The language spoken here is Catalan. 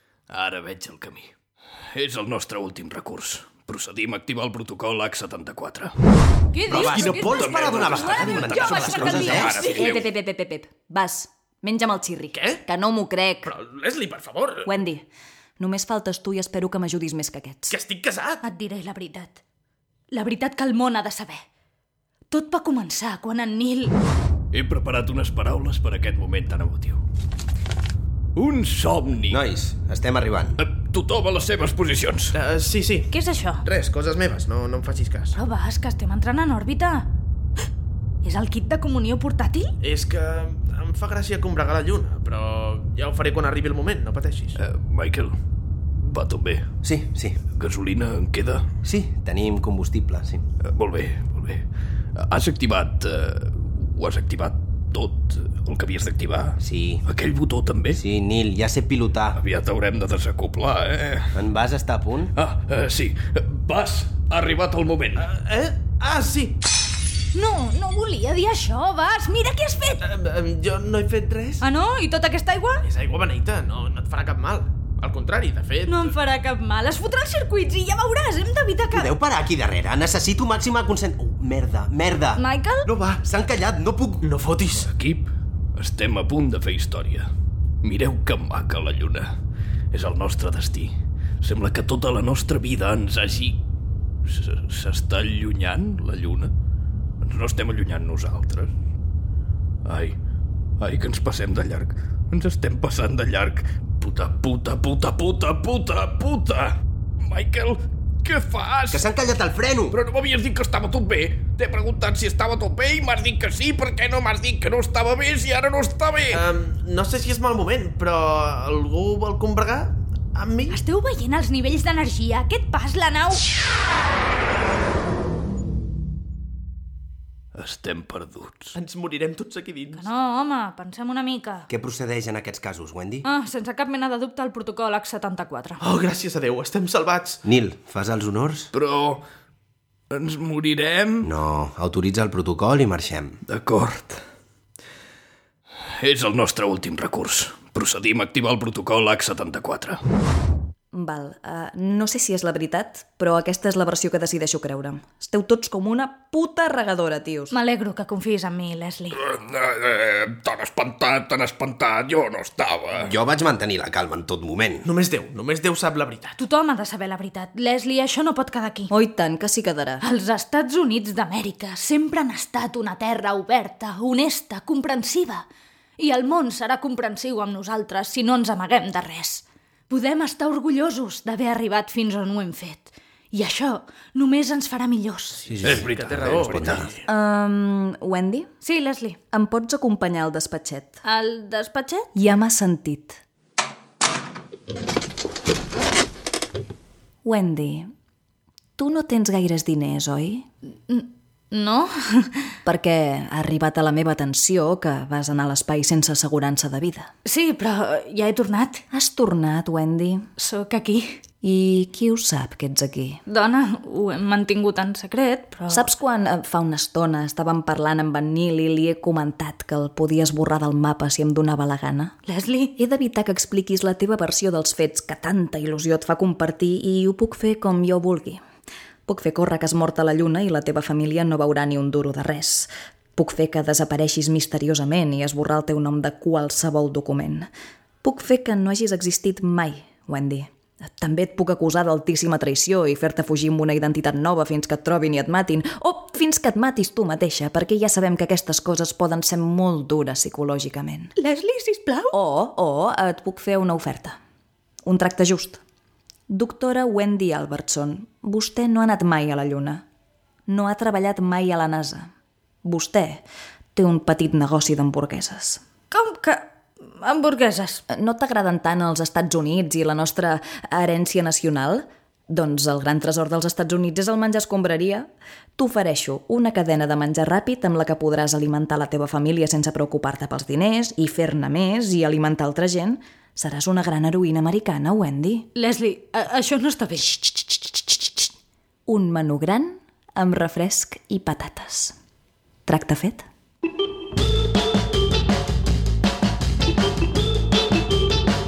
Ara veig el camí. És el nostre últim recurs. Procedim a activar el protocol H74. Què Però dius? vas, quina Què por dius? és parar d'una vegada. Mare meva, inventant jo aquestes vaig cercar el coses, dia. eh? Sí. Ep, ep, ep, ep, ep, ep, ep. Vas, menja'm el xirri. Què? Que no m'ho crec. Però... Però, Leslie, per favor, Wendy, només faltes tu i espero que m'ajudis més que aquests. que estic casat. Et diré la veritat. La veritat que el món ha de saber. Tot va començar quan en Nil... He preparat unes paraules per a aquest moment tan emotiu. Un somni. Nois, estem arribant. Eh, Tothom a les seves posicions. Uh, sí, sí. Què és això? Res, coses meves, no, no em facis cas. Però vas, que estem entrant en òrbita. És el kit de comunió portàtil? És que em fa gràcia combregar la lluna, però ja ho faré quan arribi el moment, no pateixis. Eh, Michael, va tot bé. Sí, sí, Gasolina en queda? sí, tenim combustible, sí. Eh, molt bé, molt bé. Eh, Has activat... Eh, ho has activat tot eh, el que havies d'activar? Sí. Aquell botó també? Sí, Nil, ja sé pilotar. Aviat haurem de desacoplar, eh? En Bas està a punt? Ah, eh, sí. Eh, Bas, ha arribat el moment. Eh? Ah, sí! No, no volia dir això, vas. Mira què has fet! Eh, eh, jo no he fet res. Ah, no? I tota aquesta aigua? És aigua beneita, no, no et farà cap mal. Al contrari, de fet... No em farà cap mal. Es fotrà als circuits i ja veuràs. Hem d'evitar que... Podeu parar aquí darrere? Necessito màxima consent... Oh, merda, merda! Michael? No va, s'han callat, no puc... No fotis. Equip, estem a punt de fer història. Mireu que maca la lluna. És el nostre destí. Sembla que tota la nostra vida ens hagi... s- S'està allunyant, la lluna? Ens no estem allunyant nosaltres. Ai, ai, que ens passem de llarg. Ens estem passant de llarg. Puta, puta, puta, puta, puta, puta! Michael, què fas? Que s'han callat el freno! Però no m'havies dit que estava tot bé. T'he preguntat si estava tot bé i m'has dit que sí, per què no m'has dit que no estava bé si ara no està bé? Um, no sé si és mal moment, però algú vol combregar amb mi? Esteu veient els nivells d'energia? Aquest pas, la nau... Estem perduts. Ens morirem tots aquí dins. No, home, pensem una mica. Què procedeix en aquests casos, Wendy? Ah, sense cap mena de dubte, el protocol H74. Oh, gràcies a Déu, estem salvats. Nil, fas els honors? Però... ens morirem? No, autoritza el protocol i marxem. D'acord. És el nostre últim recurs. Procedim a activar el protocol H74. Val, uh, no sé si és la veritat, però aquesta és la versió que decideixo creure. Esteu tots com una puta regadora, tios. M'alegro que confiïs en mi, Leslie. eh, Tan espantat, tan espantat, jo no estava. Jo vaig mantenir la calma en tot moment. Només Déu, només Déu sap la veritat. Tothom ha de saber la veritat. Leslie, això no pot quedar aquí. Oh, i tant, que s'hi quedarà. Els Estats Units d'Amèrica sempre han estat una terra oberta, honesta, comprensiva. I el món serà comprensiu amb nosaltres si no ens amaguem de res. Podem estar orgullosos d'haver arribat fins on ho hem fet. I això només ens farà millors. Sí, És veritat, Té raó, és veritat. Um, Wendy, sí Leslie. em pots acompanyar al despatxet? El despatxet? Ja m'ha sentit. Wendy, tu no tens gaires diners, oi? No? Perquè ha arribat a la meva atenció que vas anar a l'espai sense assegurança de vida. Sí, però ja he tornat. Has tornat, Wendy. Sóc aquí. I qui ho sap que ets aquí? Dona, ho hem mantingut en secret, però... Saps quan eh, fa una estona estàvem parlant amb en Nil i li he comentat que el podia esborrar del mapa si em donava la gana? Leslie, He d'evitar que expliquis la teva versió dels fets que tanta il·lusió et fa compartir i ho puc fer com jo vulgui. Puc fer córrer que has mort a la lluna i la teva família no veurà ni un duro de res. Puc fer que desapareixis misteriosament i esborrar el teu nom de qualsevol document. Puc fer que no hagis existit mai, Wendy. També et puc acusar d'altíssima traïció i fer-te fugir amb una identitat nova fins que et trobin i et matin, o fins que et matis tu mateixa, perquè ja sabem que aquestes coses poden ser molt dures psicològicament. Leslie, sisplau. O, o eh, et puc fer una oferta. Un tracte just. Doctora Wendy Albertson, vostè no ha anat mai a la Lluna. No ha treballat mai a la NASA. Vostè té un petit negoci d'hamburgueses. Com que... Hamburgueses. No t'agraden tant els Estats Units i la nostra herència nacional? Doncs el gran tresor dels Estats Units és el menjar escombraria. T'ofereixo una cadena de menjar ràpid amb la que podràs alimentar la teva família sense preocupar-te pels diners i fer-ne més i alimentar altra gent. Seràs una gran heroïna americana, Wendy. Leslie, a això no està bé. Un menú gran amb refresc i patates. Tracte fet?